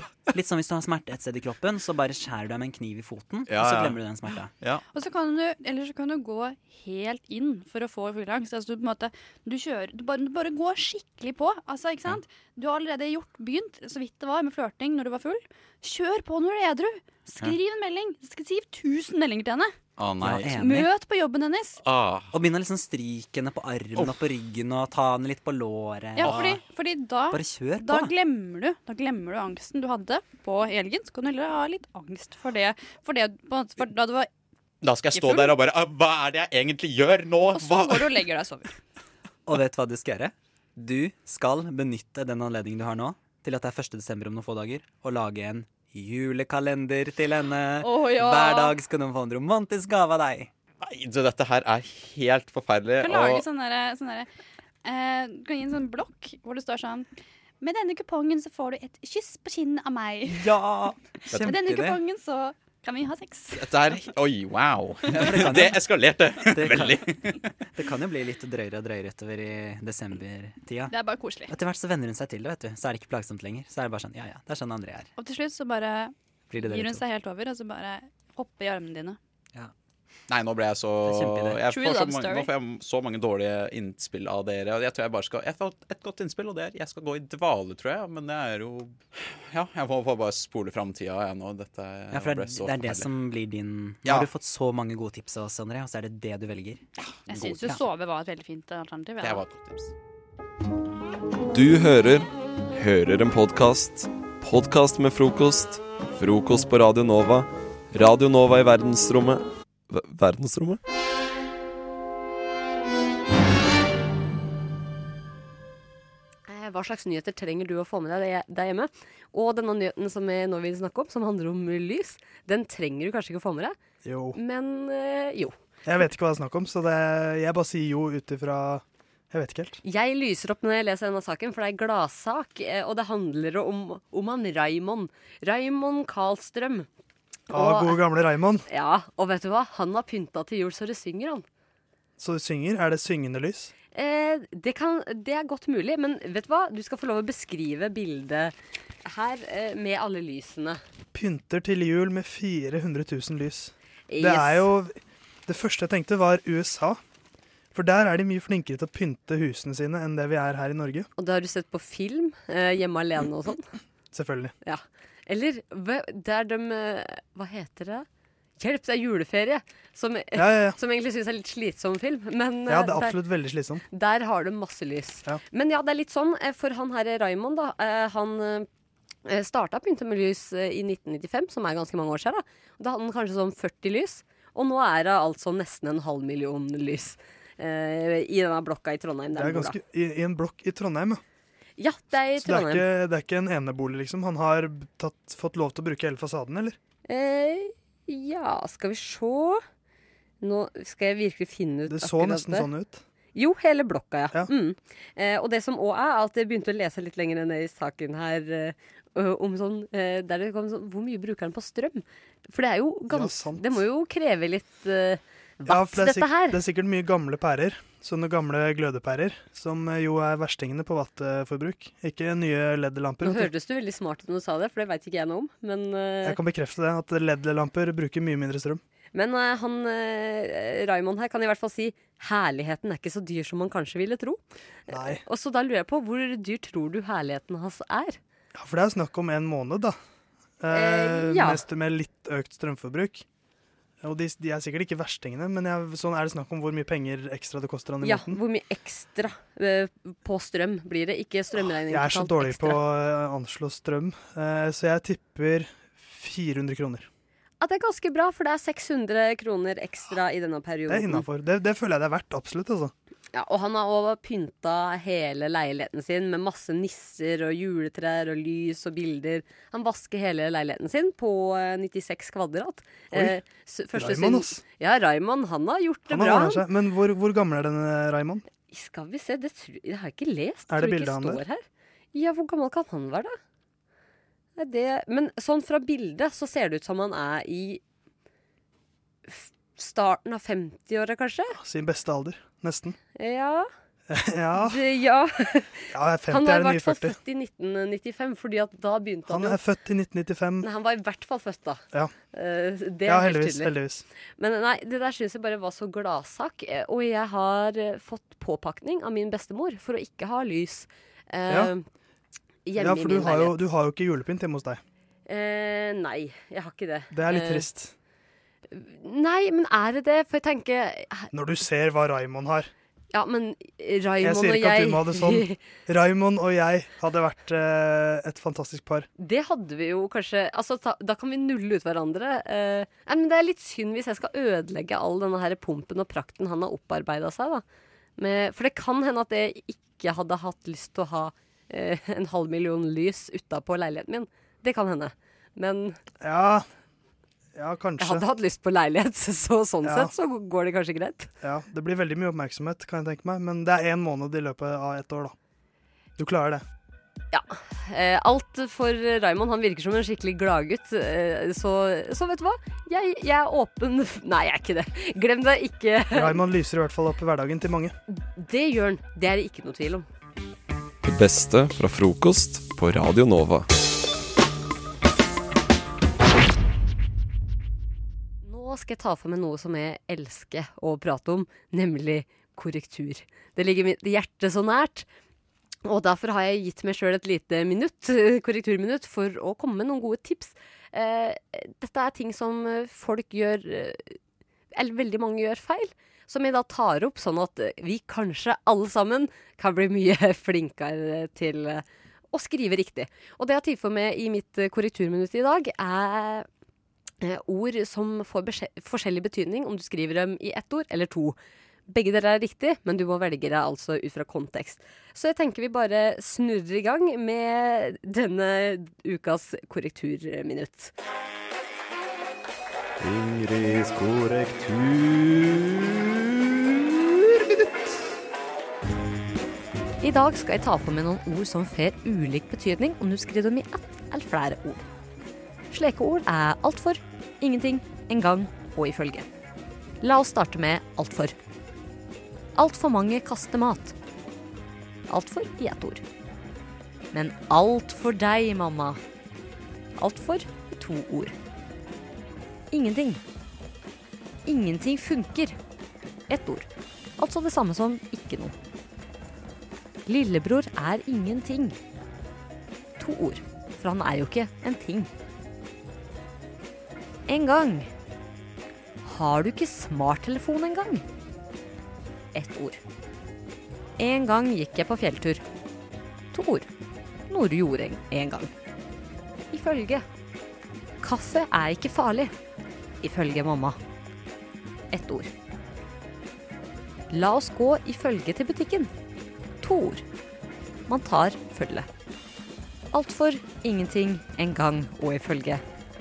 Litt som hvis du har smerte et sted i kroppen, så bare skjærer du deg med en kniv i foten, Ja, og så ja. glemmer du den smerta. Og så kan du, eller så kan du gå helt inn for å få fylleangst. Altså du på en måte, du kjører, du bare, du bare går skikkelig på. Altså, ikke sant? Du har allerede gjort, begynt, så vidt det var, med flørting når du var full. Kjør på når du er edru. Skriv en melding. Skriv 1000 meldinger til henne. Å nei. Ja, enig. Møt på jobben hennes. Åh, Og begynne å liksom stryke henne på armen og på ryggen og ta henne litt på låret. Ja, fordi, fordi da, Bare kjør da, på. glemmer du, da glemmer du angsten du hadde på helgen. Så kan du heller ha litt angst for det, for det på en måte- for da du var da skal jeg I stå full- der og bare «Ah, Hva er det jeg egentlig gjør nå? Og så Hva? går Ah. du og legger deg og sover. Og vet du hva du skal gjøre? Du skal benytte den anledningen du har nå, til at det er 1. desember om noen få dager, og lage en julekalender til henne. Å, ja. Hver dag skal hun få en romantisk gave av deg. Nei, du, dette her er helt forferdelig. kan lage Og sånn derre sånn derre, eh, Du kan gi en sånn blokk hvor det står sånn Med denne kupongen så får du et kyss på kinnet av meg. Ja! Med denne Kjempeidé. kupongen så kan vi ha sex. dette her Oi, wow. det kan Det eskalerte Det kan- veldig. Det kan jo bli litt drøyere og drøyere utover i desembertida. Det er bare koselig. Etter hvert så venner hun seg til det, vet du. Så er det ikke plagsomt lenger. Så er det bare sånn, ja ja, det er sånn André er. Og til slutt så bare Blir det gir dere hun to. seg helt over, og så bare hopper i armene dine. Nei, nå ble jeg så Det er kjempeidé. jeg True får så love mange, story. Nå får jeg så mange dårlige innspill av dere. og Jeg tror jeg bare skal Jeg får et godt innspill, og det er jeg skal gå i dvale, tror jeg. Men det er jo Ja, jeg må bare spole framtida, jeg nå. Dette Ja, for det ble er, så det er det forferdelig. som blir din Nå Ja. har du fått så mange gode tips av oss, André, og så er det det du velger. Jeg God- syns jo Ja. sove var et veldig fint alternativ. Det Ja. var et godt tips. Du hører Hører en podkast. Podkast med frokost. Frokost på Radio Nova. Radio Nova i verdensrommet Ver- Verdensrommet? Eh, Hva slags nyheter trenger du å få med deg der- der hjemme? Og denne nyheten som jeg nå vil snakke om, som handler om lys, den trenger du kanskje ikke å få med deg, Jo. men eh, jo. Jeg vet ikke hva det er snakk om, så det, jeg bare sier jo ut ifra Jeg vet ikke helt. Jeg lyser opp når jeg leser denne saken, for det er en gladsak, eh, og det handler om, om han Raimond. Raimond Karlstrøm. Ah, gode gamle Raymond. Ja, og vet du hva? Han har pynta til jul, så det synger han. Så du synger? Er det syngende lys? Eh, det, kan, det er godt mulig, men vet du hva? Du skal få lov å beskrive bildet her eh, med alle lysene. Pynter til jul med 400 000 lys. Det Yes. er jo Det første jeg tenkte, var USA. For der er de mye flinkere til å pynte husene sine enn det vi er her i Norge. Og det har du sett på film, eh, hjemme alene og sånn. Selvfølgelig. Ja. Eller hva- det er de eh, Hva heter det? Hjelp, det er juleferie! Som, Ja, ja, ja. som egentlig syns er litt slitsom film. Men eh, Ja, det er der, absolutt veldig slitsomt. der har de masse lys. Ja. Men ja, det er litt sånn, eh, for han her Raymond, da, eh, han eh, starta Pynte med lys eh, i 1995, som er ganske mange år siden. Da, da hadde han kanskje sånn 40 lys, og nå er det altså nesten en halv million lys. eh, I denne blokka i Trondheim. Det Der er han bor, ganske, i, I en blokk i Trondheim, ja. da. Ja, det er i Så det er Trondheim. ikke, det er ikke en enebolig, liksom. Han har b- tatt, fått lov til å bruke hele fasaden, eller? Eh, ja, skal vi se. Nå skal jeg virkelig finne ut Det så akkurat nesten det. sånn ut. Jo, hele blokka, ja. Ja. Mm. Eh, og det som òg er, at jeg begynte å lese litt lenger ned i saken her eh, om sånn eh, Der det kom sånn Hvor mye bruker den på strøm? For det er jo ganske sant. Det må jo kreve litt eh, Ja, vatt, for det er, dette sikkert, her. det er sikkert mye gamle pærer. Sånne gamle glødepærer, som eh, jo er verstingene på wattforbruk. Ikke nye LED-lamper. Nå vet du. hørtes du veldig smart ut når du sa det, for det veit ikke jeg noe om. Men, eh, Jeg kan bekrefte det, at LED-lamper bruker mye mindre strøm. men eh, han eh, Raymond her kan i hvert fall si herligheten er ikke så dyr som man kanskje ville tro. Nei. Og så da lurer jeg på, hvor dyr tror du herligheten hans er? Ja, for det er snakk om en måned, da. Eh, Eh, ja. Mest med litt økt strømforbruk. Og de, de er sikkert ikke verstingene, men jeg, sånn er det snakk om hvor mye penger ekstra det koster han i Ja, måneden? hvor mye ekstra eh, på strøm blir det? Ikke strømregning. Jeg er så totalt, dårlig ekstra. på å anslå strøm, eh, så jeg tipper 400 kroner. Ja, Det er ganske bra, for det er 600 kroner ekstra i denne Det er perioden. innafor. Det, det føler jeg det er verdt, absolutt. altså. Ja, og han har også pynta hele leiligheten sin med masse nisser og juletrær og lys og bilder. Han vasker hele leiligheten sin på eh, 96 kvadrat. Eh, Oi. s- Raymond, synd- ass. Ja, Raymond, han har gjort det Han har bra. ordnet seg. Men hvor, hvor gammel er denne Raymond? Skal vi se, det, tru, det har jeg ikke lest. Er det Tror ikke bildet han står der? Her. Ja, hvor gammel kan han være, da? Nei, Det, men sånn fra bildet så ser det ut som han er i f- starten av 50-åra, kanskje? Sin beste alder. Nesten. Ja. ja. Det, ja. ja, 50 han var er i den nye hvert fall 40. født i 1995, fordi at da begynte han, Han jo- er født i 1995. Nei, han var i hvert fall født da. Ja. Eh, Det er ja, helt heldigvis. tydelig. heldigvis. Men nei, det der syns jeg bare var så gladsak. eh, Og jeg har eh, fått påpakning av min bestemor for å ikke ha lys eh, Ja. Ja, hjemme for i du min har, jo, leilighet. du har jo ikke julepynt hjemme hos deg. Eh, nei, jeg har ikke det. Det er litt Eh, trist. Nei, men er det det? For jeg tenker eh, Når du ser hva Raymond har. Ja, men Jeg Raymond og jeg sier ikke at du må ha det sånn. Raymond og jeg hadde vært eh, et fantastisk par. Det hadde vi jo kanskje altså, ta, Da kan vi nulle ut hverandre. Eh, nei, men det er litt synd hvis jeg skal ødelegge all denne her pumpen og prakten han har opparbeida seg. Da. Med, for det kan hende at jeg ikke hadde hatt lyst til å ha eh, en halv million lys utapå leiligheten min. Det kan hende. Men Ja, ja kanskje. jeg hadde hatt lyst på leilighet, så sånn Ja. sett så går det kanskje greit. Ja, Det blir veldig mye oppmerksomhet, kan jeg tenke meg. Men det er én måned i løpet av ett år, da. Du klarer det. Ja. Eh, alt for Raymond. Han virker som en skikkelig gladgutt. Eh, så, så vet du hva? Jeg, jeg er åpen Nei, jeg er ikke det. Glem det. Ikke Raymond lyser i hvert fall opp i hverdagen til mange. Det gjør han. Det er det ikke noe tvil om. Det beste fra frokost på Radio Nova. Nå skal jeg ta for meg noe som jeg elsker å prate om, nemlig korrektur. Det ligger mitt hjerte så nært. Og derfor har jeg gitt meg sjøl et lite minutt, korrekturminutt for å komme med noen gode tips. Eh, dette er ting som eh, folk gjør eh, Eller veldig mange gjør feil. Som jeg da tar opp, sånn at eh, vi kanskje alle sammen kan bli mye flinkere til eh, å skrive riktig. Og det jeg har tid for meg i mitt eh, korrekturminutt i dag, er eh, ord som får besje- forskjellig betydning om du skriver dem i ett ord eller to. Begge dere er riktig, men du må velge deg altså ut fra kontekst. Så jeg tenker vi bare snurrer i gang med denne ukas korrekturminutt. Ingrids korrekturminutt. I dag skal jeg ta for meg noen ord som får ulik betydning om du skriver dem i ett eller flere ord. Slike ord er altfor, ingenting, en gang og ifølge. La oss starte med altfor. Altfor mange kaster mat. Altfor i ett ord. Men alt for deg, mamma. Altfor i to ord. Ingenting. Ingenting funker. Ett ord. Altså det samme som ikke noe. Lillebror er ingenting. To ord, for han er jo ikke en ting. En gang. Har du ikke smarttelefon engang? Ett ord. En gang gikk jeg på fjelltur. To ord. Noe du gjorde en- en gang. Ifølge. Kaffe er ikke farlig. Ifølge mamma. Ett ord. La oss gå ifølge til butikken to ord. Man tar følge. Alt for, ingenting, en gang og ifølge.